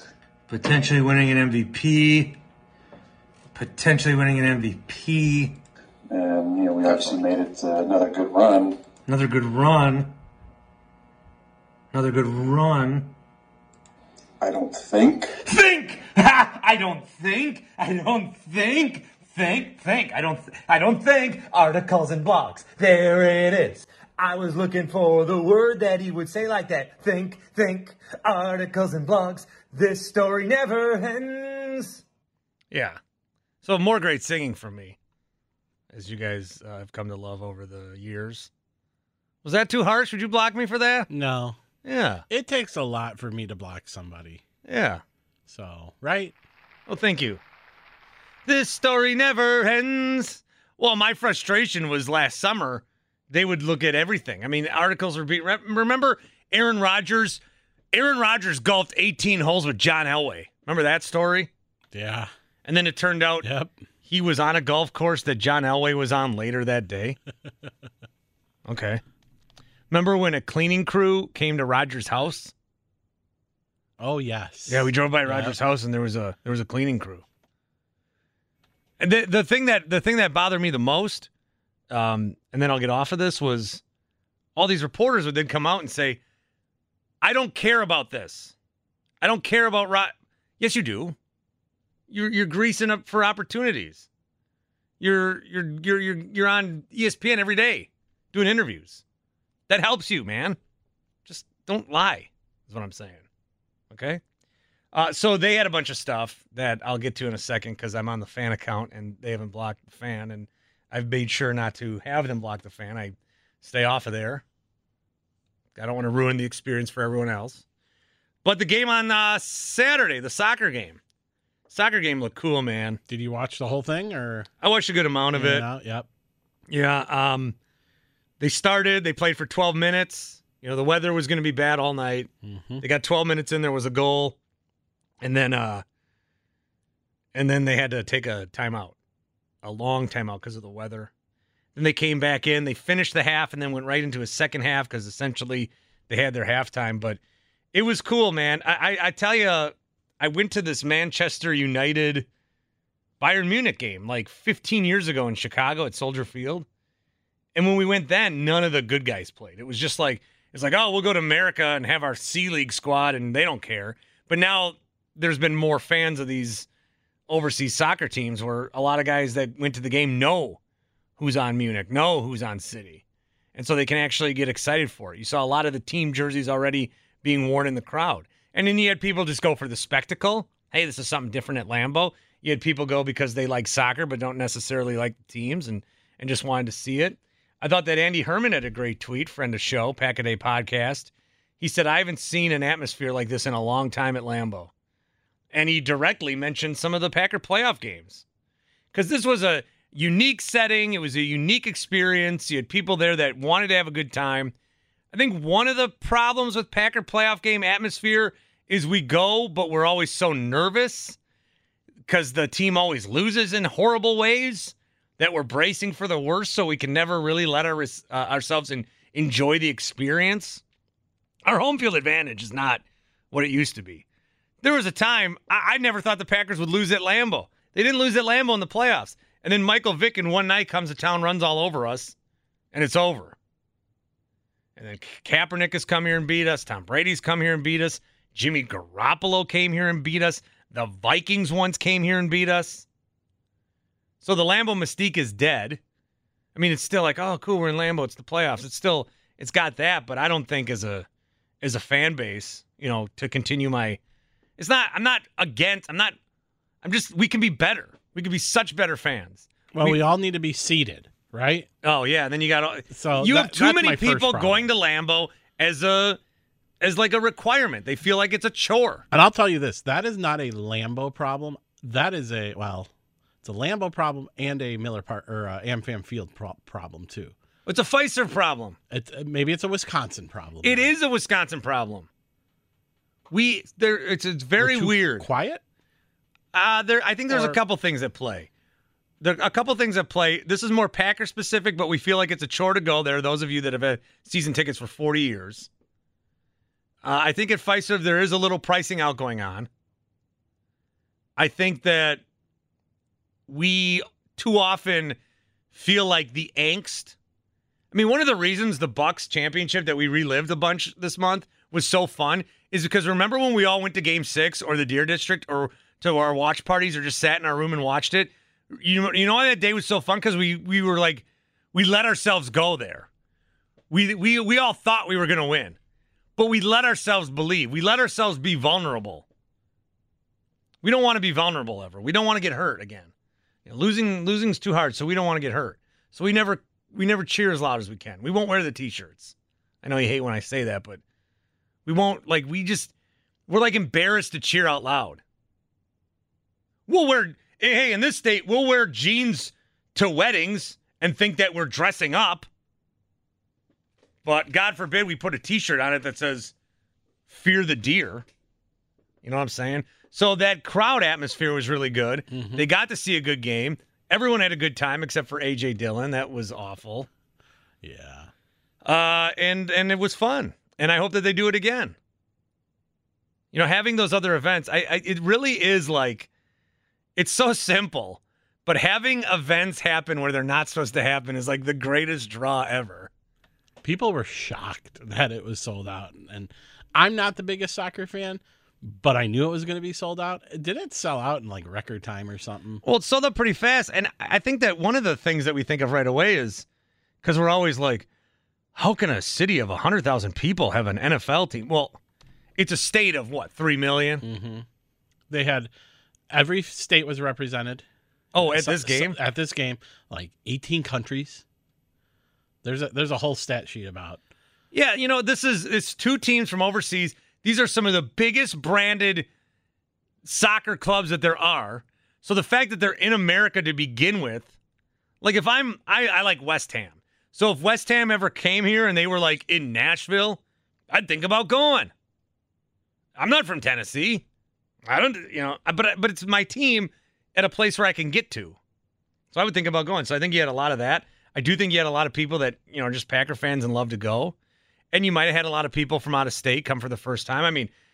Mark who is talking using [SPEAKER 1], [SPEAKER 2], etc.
[SPEAKER 1] Potentially winning an MVP. Potentially winning an MVP.
[SPEAKER 2] And, you know, we obviously made it uh, another good run.
[SPEAKER 1] Another good run. Another good run.
[SPEAKER 2] I don't think.
[SPEAKER 1] think. I don't think. I don't think. Think. Think. I don't. Th- I don't think. Articles and blogs. There it is. I was looking for the word that he would say like that. Think. Think. Articles and blogs. This story never ends. Yeah. So more great singing from me, as you guys uh, have come to love over the years. Was that too harsh? Would you block me for that?
[SPEAKER 3] No.
[SPEAKER 1] Yeah.
[SPEAKER 3] It takes a lot for me to block somebody.
[SPEAKER 1] Yeah.
[SPEAKER 3] So, right?
[SPEAKER 1] Oh, thank you. This story never ends. Well, my frustration was last summer. They would look at everything. I mean, articles were being. Remember Aaron Rodgers? Aaron Rodgers golfed 18 holes with John Elway. Remember that story?
[SPEAKER 3] Yeah.
[SPEAKER 1] And then it turned out
[SPEAKER 3] Yep.
[SPEAKER 1] he was on a golf course that John Elway was on later that day. okay. Remember when a cleaning crew came to Rodgers' house?
[SPEAKER 3] Oh yes.
[SPEAKER 1] Yeah, we drove by Rodgers' house and there was a there was a cleaning crew. And the the thing that the thing that bothered me the most, um, and then I'll get off of this was all these reporters would then come out and say, "I don't care about this. I don't care about Rod." Yes, you do. You're you're greasing up for opportunities. You're you're you're you're you're on ESPN every day doing interviews. That helps you, man. Just don't lie. Is what I'm saying. Okay. Uh, so they had a bunch of stuff that I'll get to in a second because I'm on the fan account and they haven't blocked the fan, and I've made sure not to have them block the fan. I stay off of there. I don't want to ruin the experience for everyone else. But the game on uh, Saturday, the soccer game, soccer game looked cool, man.
[SPEAKER 3] Did you watch the whole thing or?
[SPEAKER 1] I watched a good amount of it.
[SPEAKER 3] Yeah, Yep.
[SPEAKER 1] Yeah. Um, they started. They played for 12 minutes. You know, the weather was going to be bad all night.
[SPEAKER 3] Mhm.
[SPEAKER 1] They got 12 minutes in. There was a goal, and then uh, and then they had to take a timeout, a long timeout because of the weather. Then they came back in. They finished the half and then went right into a second half because essentially they had their halftime. But it was cool, man. I, I, I tell you, I went to this Manchester United Bayern Munich game like 15 years ago in Chicago at Soldier Field. And when we went then, none of the good guys played. It was just like, it's like, oh, we'll go to America and have our C League squad, and they don't care. But now there's been more fans of these overseas soccer teams where a lot of guys that went to the game know who's on Munich, know who's on City. And so they can actually get excited for it. You saw a lot of the team jerseys already being worn in the crowd. And then you had people just go for the spectacle. Hey, this is something different at Lambeau. You had people go because they like soccer but don't necessarily like the teams and, and just wanted to see it. I thought that Andy Herman had a great tweet, friend of show, Pack a Day podcast. He said, I haven't seen an atmosphere like this in a long time at Lambeau. And he directly mentioned some of the Packer playoff games. Because this was a unique setting, it was a unique experience. You had people there that wanted to have a good time. I think one of the problems with Packer playoff game atmosphere is we go, but we're always so nervous because the team always loses in horrible ways that we're bracing for the worst, so we can never really let our, uh, ourselves in, enjoy the experience. Our home field advantage is not what it used to be. There was a time I, I never thought the Packers would lose at Lambeau. They didn't lose at Lambeau in the playoffs. And then Michael Vick in one night comes to town, runs all over us, and it's over. And then Kaepernick has come here and beat us. Tom Brady's come here and beat us. Jimmy Garoppolo came here and beat us. The Vikings once came here and beat us. So the Lambeau mystique is dead. I mean, it's still like, oh, cool, we're in Lambeau. It's the playoffs. It's still, it's got that, but I don't think as a, as a fan base, you know, to continue my, it's not. I'm not against. I'm not. I'm just. We can be better. We can be such better fans.
[SPEAKER 3] Well,
[SPEAKER 1] I mean-
[SPEAKER 3] we all need to be seated, right?
[SPEAKER 1] Oh yeah, and then you got all
[SPEAKER 3] So
[SPEAKER 1] you
[SPEAKER 3] that-
[SPEAKER 1] have too many people going to Lambeau as a as like a requirement. They feel like it's a chore.
[SPEAKER 3] And I'll tell you this: that is not a Lambeau problem. That is a well, it's a Lambeau problem and a Miller Park or uh, Amfam Field pro- problem too.
[SPEAKER 1] It's a Fiserv problem.
[SPEAKER 3] It's uh, maybe it's a Wisconsin problem.
[SPEAKER 1] It is a Wisconsin problem. We there. It's it's very weird.
[SPEAKER 3] Quiet.
[SPEAKER 1] Uh, there. I think there's a couple things at play. There a couple things at play. This is more Packer specific, but we feel like it's a chore to go there. Those of you that have had season tickets for 40 years. Uh, I think at Fiserv there is a little pricing out going on. I think that we too often feel like the angst. I mean, one of the reasons the Bucks championship that we relived a bunch this month was so fun is because remember when we all went to Game Six or the Deer District or to our watch parties or just sat in our room and watched it. You know, you know why that day was so fun because we we were like we let ourselves go there. We we we all thought we were gonna win, but we let ourselves believe. We let ourselves be vulnerable. We don't want to be vulnerable ever. We don't want to get hurt again. You know, losing losing's too hard, so we don't want to get hurt. So we never we never cheer as loud as we can. We won't wear the t-shirts. I know you hate when I say that, but we won't like we just we're like embarrassed to cheer out loud. We'll wear hey, in this state, we'll wear jeans to weddings and think that we're dressing up. But God forbid we put a t-shirt on it that says fear the deer. You know what I'm saying? So that crowd atmosphere was really good. They got to see a good game. Everyone had a good time except for AJ Dillon. That was awful.
[SPEAKER 3] Yeah.
[SPEAKER 1] Uh, and and it was fun. And I hope that they do it again. You know, having those other events, I, I it really is like it's so simple, but having events happen where they're not supposed to happen is like the greatest draw ever.
[SPEAKER 3] People were shocked that it was sold out. And I'm not the biggest soccer fan, but I knew it was going to be sold out. Didn't it sell out in like record time or something?
[SPEAKER 1] Well, it sold up pretty fast, and I think that one of the things that we think of right away is because we're always like, how can a city of hundred thousand people have an NFL team? Well, it's a state of what three million? Mm-hmm.
[SPEAKER 3] They had every state was represented.
[SPEAKER 1] Oh, at
[SPEAKER 3] So-
[SPEAKER 1] this game,
[SPEAKER 3] so- at this game, like 18 countries. There's a there's a whole stat sheet about
[SPEAKER 1] Yeah, you know, this is it's two teams from overseas. These are some of the biggest branded soccer clubs that there are. So the fact that they're in America to begin with, like if I'm I, I like West Ham. So if West Ham ever came here and they were like in Nashville, I'd think about going. I'm not from Tennessee. I don't, you know, but but it's my team at a place where I can get to. So I would think about going. So I think you had a lot of that. I do think you had a lot of people that, you know, are just Packer fans and love to go. And you might have had a lot of people from out of state come for the first time. I mean,